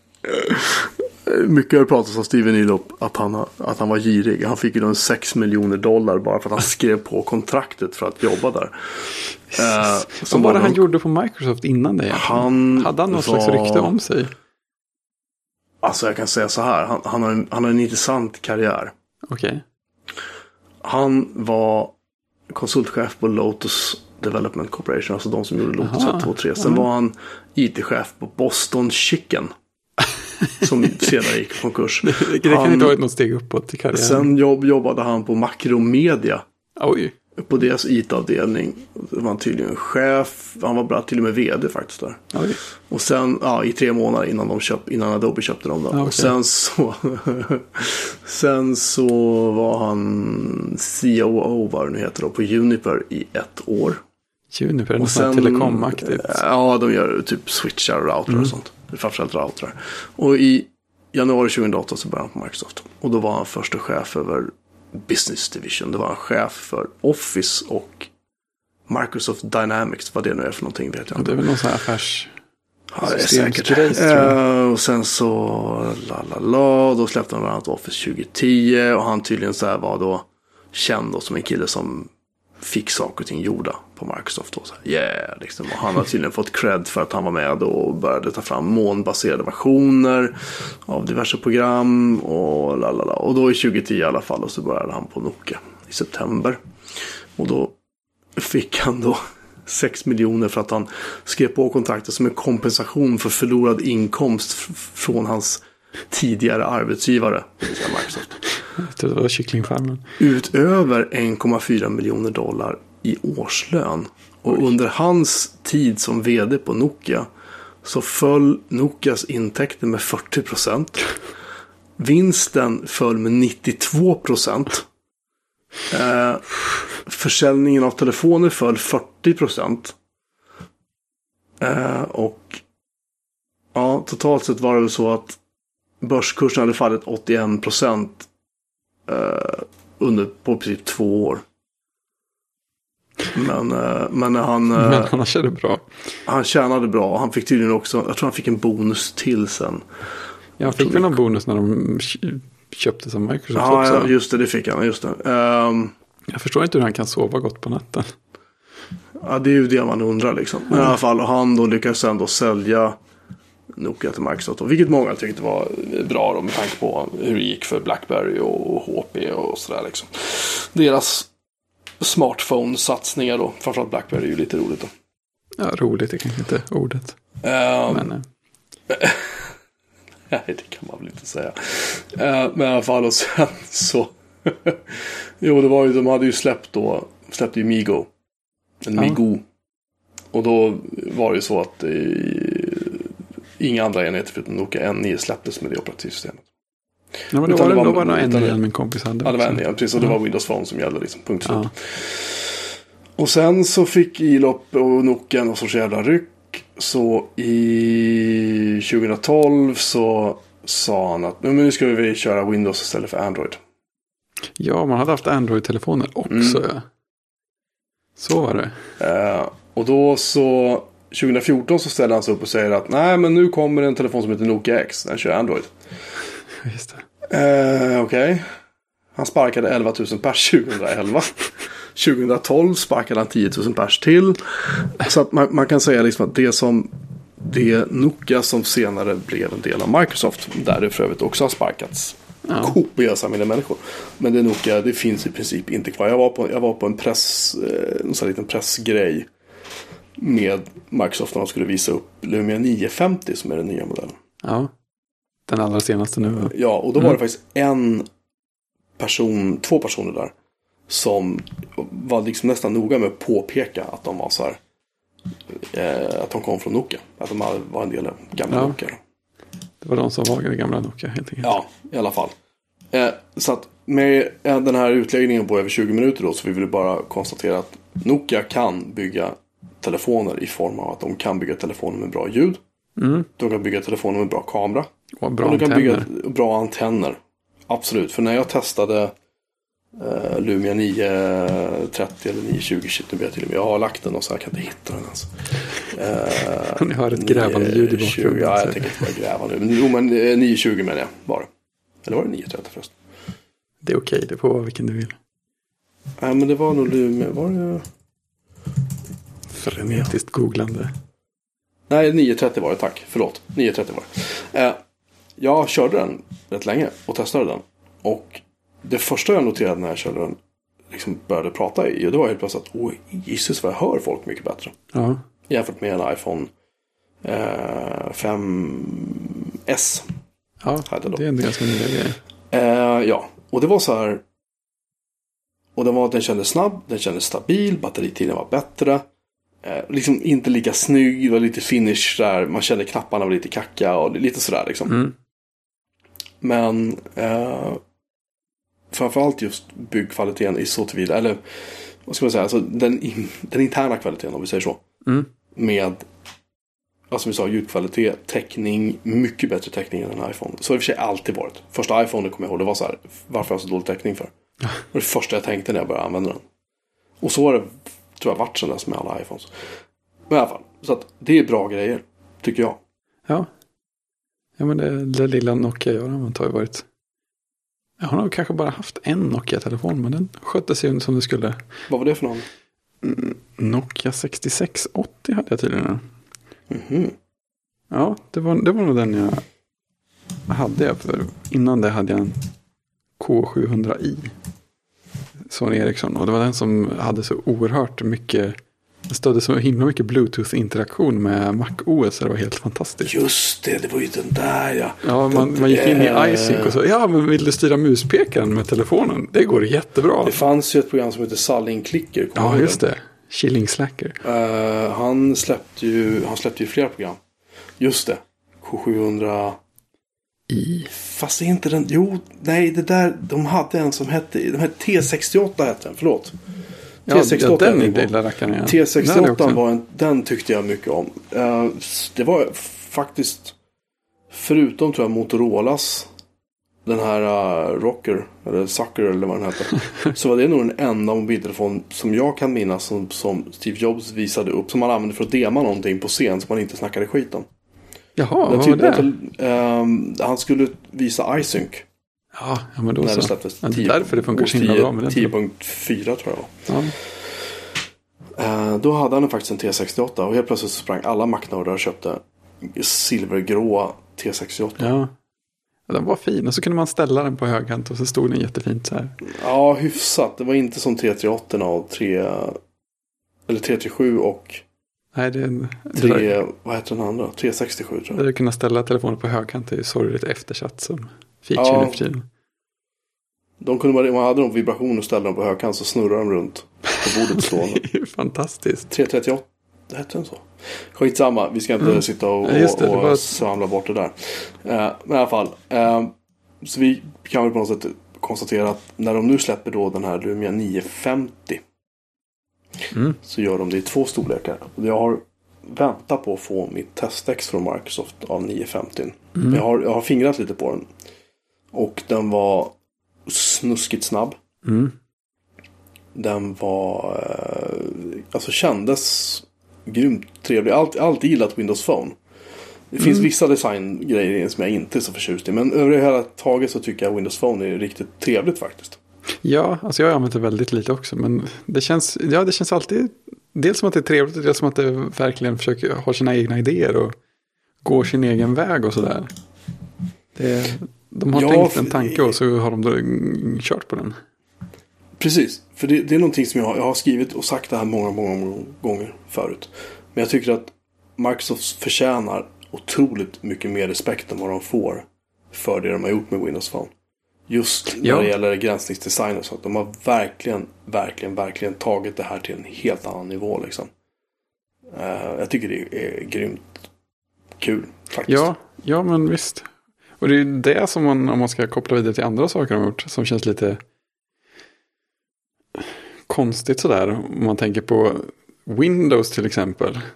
mycket har pratats om Steven Elop att han, att han var girig. Han fick ju då en 6 miljoner dollar bara för att han skrev på kontraktet för att jobba där. Eh, Vad var det han gjorde på Microsoft innan det egentligen? Han Hade han något slags var- rykte om sig? Alltså jag kan säga så här. Han, han, har, en, han har en intressant karriär. Okej. Han var konsultchef på Lotus Development Corporation. Alltså de som gjorde Lotus Aha, 1, 2 och 3. Sen var han IT-chef på Boston Chicken. Som senare gick i konkurs. Det kan Han- inte ha varit något steg uppåt i karriären. Sen jobb, jobbade han på Macromedia. Oj. På deras IT-avdelning. Var han tydligen chef. Han var till och med vd faktiskt där. Oj. Och sen ja, i tre månader innan, de köp, innan Adobe köpte dem. Då. okej. Och sen så, sen så var han COO vad det nu heter då, på Uniper i ett år. Juniper, är det något telekomaktigt? Ja, de gör typ switchar och routrar Mm. och sånt. Framförallt routrar. Och i januari 2008 så började han på Microsoft. Och då var han första chef över Business Division. Det var han chef för Office och Microsoft Dynamics. Vad det nu är för någonting vet jag Och det är väl någon sån här affärs... Ja, det är säkert. tror jag. Eh, och sen så, la la la, då släppte han bland annat Office 2010. Och han tydligen så här var då känd då som en kille som fick saker och ting gjorda på Microsoft. Då, så här, yeah, liksom. Och han har tydligen fått cred för att han var med och började ta fram månbaserade versioner av diverse program. Och, lalala. och då i 2010 i alla fall och så började han på Nokia i september. Och då fick han då 6 miljoner för att han skrev på kontraktet som en kompensation för förlorad inkomst från hans tidigare arbetsgivare. Det vill säga Microsoft. Jag tror det var kycklingfarmen. Utöver 1,4 miljoner dollar i årslön. Och under hans tid som vd på Nokia så föll Nokias intäkter med 40 procent. Vinsten föll med 92 procent. Eh, försäljningen av telefoner föll 40 procent. Eh, och ja, totalt sett var det väl så att börskursen hade fallit 81 procent eh, under på precis två år. Men, eh, men han, eh, Men han körde bra. han tjänade bra. Han fick tydligen också, jag tror han fick en bonus till sen. Jag fick väl någon bonus när de kö- köpte som Microsoft Ja, också. ja, just det, det fick han. Just det. Ehm, Jag förstår inte hur han kan sova gott på natten. ja, det är ju det man undrar liksom. Men i alla fall, han då lyckades ändå sälja Nokia till Microsoft. Och vilket många tyckte var bra då med tanke på hur det gick för Blackberry och HP och sådär liksom. Deras smartphone-satsningar då, framförallt Blackberry är ju lite roligt då. Ja, roligt är kanske inte ordet. Ehm, Men eh, Nej, det kan man väl inte säga. Eh, men i alla fall, och sen så... jo, det var ju, de hade ju släppt då, släppte ju Migo. En Ja. Migo. Och då var det ju så att inga andra enheter förutom Nokia N9 släpptes med det operativsystemet. ja, men då Utan var det det, var- då var det en igen min kompis hade. Ja, det var en, ja, precis. Och det var Windows Phone som gällde liksom. Punkt slut. Ja. Och sen så fick Ilop och Nokia någon sorts jävla ryck. Så i 2012 så sa han att "Nej, men nu ska vi köra Windows istället för Android. ja, man hade haft Android-telefoner också. Mm. Så var det. Eh, och då så 2014 så ställer han sig upp och säger att nej men nu kommer en telefon som heter Nokia X. Den kör Android. Just det. Eh, Okej. Han sparkade 11 000 pers 2011. 2012 sparkade han 10 000 pers till. Så att man, man kan säga liksom att det som det Nokia som senare blev en del av Microsoft. Där det för övrigt också har sparkats Ja. kopiösa mängder människor. Men det Nokia, det finns i princip inte kvar. Jag var på, jag var på en press, eh, en sån här liten pressgrej. Med Microsoft när de skulle visa upp Lumia 950 som är den nya modellen. Ja. Den allra senaste nu. Ja, och då var det faktiskt en person, två personer där. Som var liksom nästan noga med att påpeka att de var så här. Eh, att de kom från Nokia. Att de var en del av gamla Ja. Nokia. Det var de som var det gamla Nokia helt enkelt. Ja, i alla fall. Eh, så att med eh, den här utläggningen på över 20 minuter då så vi vill bara konstatera att Nokia kan bygga telefoner i form av att de kan bygga telefoner med bra ljud. Mm. De kan bygga telefoner med bra kamera. Och bra Och du kan antenner. bygga bra antenner. Absolut, för när jag testade eh, Lumia 930 eller 920, shit nu vet jag till och med. Jag har lagt den och så här kan jag inte hitta den ens. Eh, Ni hör ett grävande ljud i 920, bakgrunden. Ja, jag tänker inte börja gräva nu. Men, jo, men eh, 920 menar jag bara. Eller var det 930 förresten? Det är okej, det får vara vilken du vill. Nej, men det var nog Lumia. Var det... Frenetiskt googlande. Nej, 930 var det, tack. Förlåt. 930 var det. Eh, jag körde den rätt länge och testade den. Och det första jag noterade när jag körde den, liksom började prata i, det var helt plötsligt att, oj, Jesus vad jag hör folk mycket bättre. Ja. Jämfört med en iPhone eh, 5S. Ja, Hade då. det är ändå ganska nya grejer. Eh, ja, och det var så här. Och den, var, den kändes snabb, den kändes stabil, batteritiden var bättre. Eh, liksom inte lika snygg, det var lite finish där. Man kände knapparna var lite kacka och lite sådär liksom. Mm. Men eh, framförallt just byggkvaliteten i så tillvida, eller vad ska man säga, alltså den, den interna kvaliteten om vi säger så. Mm. Med, alltså som vi sa, ljudkvalitet, täckning, mycket bättre täckning än en iPhone. Så har det i och för sig alltid varit. Första iPhone kommer jag ihåg, det var så här, varför har jag så dålig täckning för? Det var det första jag tänkte när jag började använda den. Och så har det, tror jag, varit sedan dess med alla iPhones. Men i alla fall, så att det är bra grejer, tycker jag. Ja. Ja men det, det lilla Nokia jag har använt har ju varit. Jag har nog kanske bara haft en Nokia-telefon men den skötte sig som det skulle. Vad var det för någon? Nokia 6680 hade jag tydligen. Mhm. Ja, det var, det var nog den jag hade. För innan det hade jag en K700i. Sony Ericsson. Och det var den som hade så oerhört mycket. Stödde så himla mycket Bluetooth-interaktion med MacOS. Det var helt fantastiskt. Just det, det var ju den där ja. Ja, man, man gick in i eh, iSync och så. Ja, men vill du styra muspekaren med telefonen? Det går jättebra. Det fanns ju ett program som heter Salling Clicker. Ja, just det. Chilling Slacker. Eh, han släppte ju, han släppte ju flera program. Just det. K700. I. Fast är inte den. Jo, nej, det där. De hade en som hette. De hette T68 hette den. Förlåt. Ja, T68 ja, den lilla rackaren. Ja. Den hade jag också. T68 var en, den tyckte jag mycket om. Eh, det var faktiskt. Förutom tror jag Motorolas. Den här uh, Rocker. Eller Sucker eller vad den heter. så var det nog den enda mobiltelefon som jag kan minnas som, som Steve Jobs visade upp. Som han använde för att dema någonting på scen som man inte snackade skit om. Jaha, vad var det? att, ehm, han skulle visa iSync. Ja, ja, men då När det så. släpptes. Ja, det är därför det funkar så himla bra med den. 10.4 tror jag det. Ja. Eh, då hade han faktiskt en T68 och helt plötsligt så sprang alla Mac-nördar och köpte silvergråa T68. Ja. ja. Ja, Den var fin och så kunde man ställa den på högkant och så stod den jättefint så här. hyfsat. Det var inte som 338 och 3... Eller 337 och Nej, det, är- 3... Vad heter den andra? 367 tror jag. att kunna ställa telefonen på högkant är ju sorgligt eftersatt som feature Ja. nu för tiden. De kunde bara, man hade någon vibration och ställde dem på högkant så snurrade de runt på bordet stående. Det är fantastiskt. 338, det hette den så? Skitsamma, vi ska inte Mm. sitta och, Ja, det, och, och svamla bort det där. Eh, men i alla fall. eh, så vi kan väl på något sätt konstatera att när de nu släpper då den här Lumia 950. Mm. Så gör de det i två storlekar. Jag har väntat på att få mitt testex från Microsoft av 950. Mm. Jag, har, jag har fingrat lite på den. Och den var snuskigt snabb. Mm. Den var, eh, alltså kändes grymt trevlig. Allt, alltid gillat Windows Phone. Det finns vissa designgrejer som jag inte är så förtjust i. Men över det hela taget så tycker jag Windows Phone är riktigt trevligt faktiskt. Ja, alltså jag har använt det väldigt lite också. Men det känns, ja, det känns alltid dels som att det är trevligt och dels som att det verkligen försöker ha sina egna idéer och går sin egen väg och sådär. Det, de har Ja, tänkt en tanke och så har de då kört på den. Precis, för det, det är någonting som jag, har- jag har skrivit och sagt det här många, många gånger förut. Men jag tycker att Microsoft förtjänar otroligt mycket mer respekt än vad de får för det de har gjort med Windows Phone. Just när Ja. det gäller gränsningsdesign och så. Att de har verkligen, verkligen, verkligen tagit det här till en helt annan nivå liksom. Eh, jag tycker det är grymt kul faktiskt. Ja, ja men visst. Och det är ju det som man, om man ska koppla vidare till andra saker de har gjort, som känns lite konstigt sådär. Om man tänker på Windows till exempel.